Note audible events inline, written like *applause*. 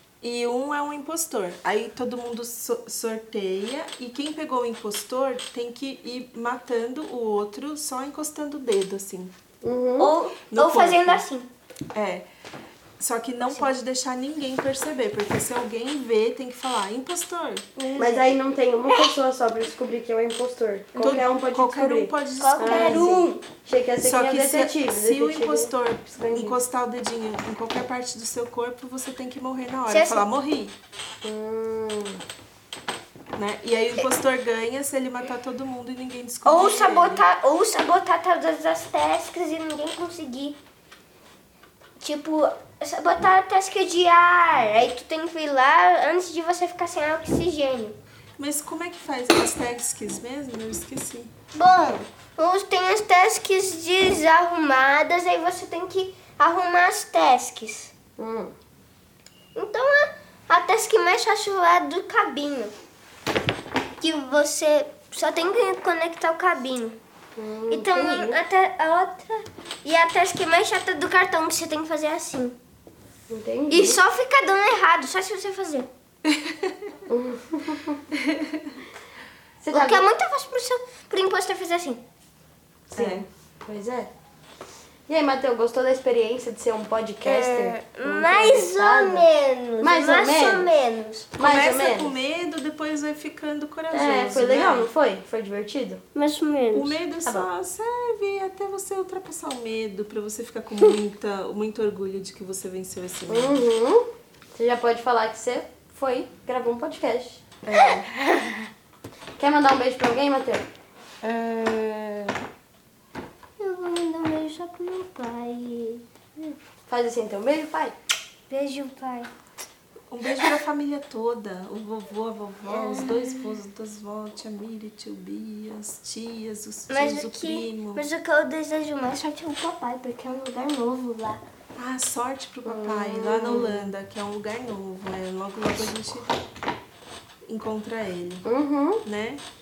E um é um impostor. Aí todo mundo so- sorteia e quem pegou o impostor tem que ir matando o outro só encostando o dedo, assim. Uhum. Ou, No ou fazendo corpo. assim. É. Só que não pode deixar ninguém perceber, porque se alguém vê, tem que falar, impostor. Mas aí não tem uma pessoa só pra descobrir quem é o impostor. Qualquer um pode Qualquer descobrir. um pode descobrir. Qualquer um. Achei que ia ser Só quem é que o detetive. se, se o detetive- impostor escondido. encostar o dedinho em qualquer parte do seu corpo, você tem que morrer na Se hora. assim- E falar, morri. Hum. Né? E aí o impostor ganha se ele matar todo mundo e ninguém descobrir. Ou ele. sabotar, ou sabotar todas as tasks e ninguém conseguir. Tipo, sabotar a task de ar. Aí tu tem que ir lá antes de você ficar sem oxigênio. Mas como é que faz as tasks mesmo? Eu esqueci. Bom, ou tem as tasks desarrumadas, aí você tem que arrumar as tasks. Hum. Então a, a task mais fácil é a do cabinho. Que você só tem que conectar o cabinho. hum, e também a, ta- a outra. E a task mais chata é do cartão, que você tem que fazer assim. Entendi. E só fica dando errado, só se você fazer. Você tá Porque é vendo? muito fácil pro, seu, pro impostor fazer assim. Sim. Pois é. E aí, Matheus, gostou da experiência de ser um podcaster? É, Um mais ou entrevistado? menos. Mais ou menos? menos. Mais ou Começa menos. com medo, depois vai ficando corajoso. É, foi né? legal, Tá não foi? Foi divertido? Mais ou O menos. medo só serve até você ultrapassar o medo, pra você ficar com muita, muito orgulho de que você venceu esse medo. Uhum. Você já pode falar que você foi, gravou um podcast. *laughs* Quer mandar um beijo pra alguém, Matheus? É... Eu vou mandar um beijo só pro meu pai. Faz assim então, beijo, pai. Beijo, pai. Um beijo pra família toda. O vovô, a É. vovó, os dois vós, duas vó, tia Miri, tio Bias, tias, os tios, é Mas o, o que, primo. mas o que eu desejo mais sorte é o papai, porque é um lugar novo lá. Ah, sorte pro papai, lá Ah. na Holanda, que é um lugar novo. É, logo, logo a gente encontra ele, Uhum. né?